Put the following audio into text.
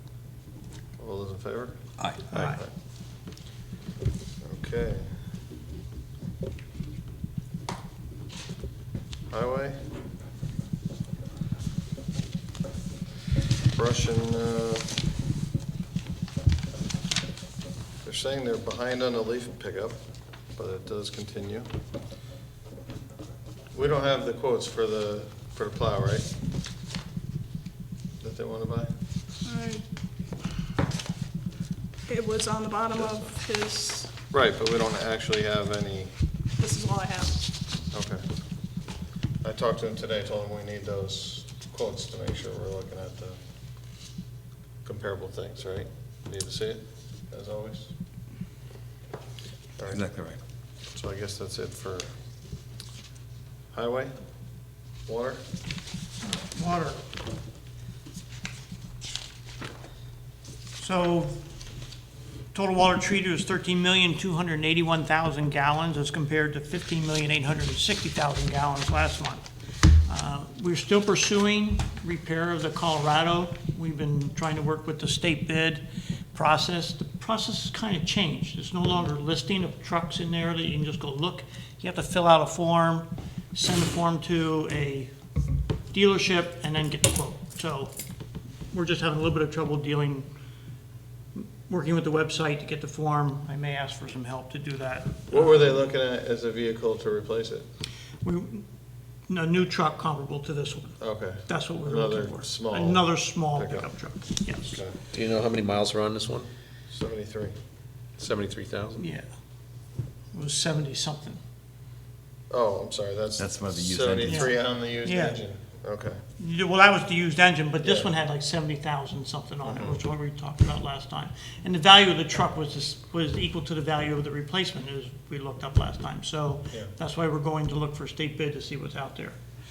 All those in favor? Aye. Aye. Okay. Highway? Russian, uh, they're saying they're behind on the leaf pickup, but it does continue. We don't have the quotes for the, for the plow, right? That they want to buy? Alright. It was on the bottom of his, Right, but we don't actually have any. this is all I have. Okay. I talked to him today, told him we need those quotes to make sure we're looking at the comparable things, right? Need to see it, as always. All right, Exactly right. so I guess that's it for highway, water, water. So total water treated was thirteen million, two hundred and eighty-one thousand gallons as compared to fifteen million, eight hundred and sixty thousand gallons last month. Uh, We're still pursuing repair of the Colorado. We've been trying to work with the state bid process. The process has kind of changed. It's no longer listing of trucks in there that you can just go look. You have to fill out a form, send the form to a dealership, and then get the quote. So we're just having a little bit of trouble dealing, working with the website to get the form. I may ask for some help to do that. what were they looking at as a vehicle to replace it? We, a new truck comparable to this one. Okay. That's what we're looking for. Another small Another small pickup. pickup truck, yes. Okay, Do you know how many miles are on this one? Seventy-three. Seventy-three thousand? Yeah. It was seventy-something. Oh, I'm sorry, that's. That's one of the used engines. Seventy-three on the used Yeah. engine, okay. Well, that was the used engine, but this Yeah. Uh-huh. one had like seventy thousand something on it, which is what we talked about last time. And the value of the truck was this, was equal to the value of the replacement, as we looked up last time. So Yeah. that's why we're going to look for state bid to see what's out there.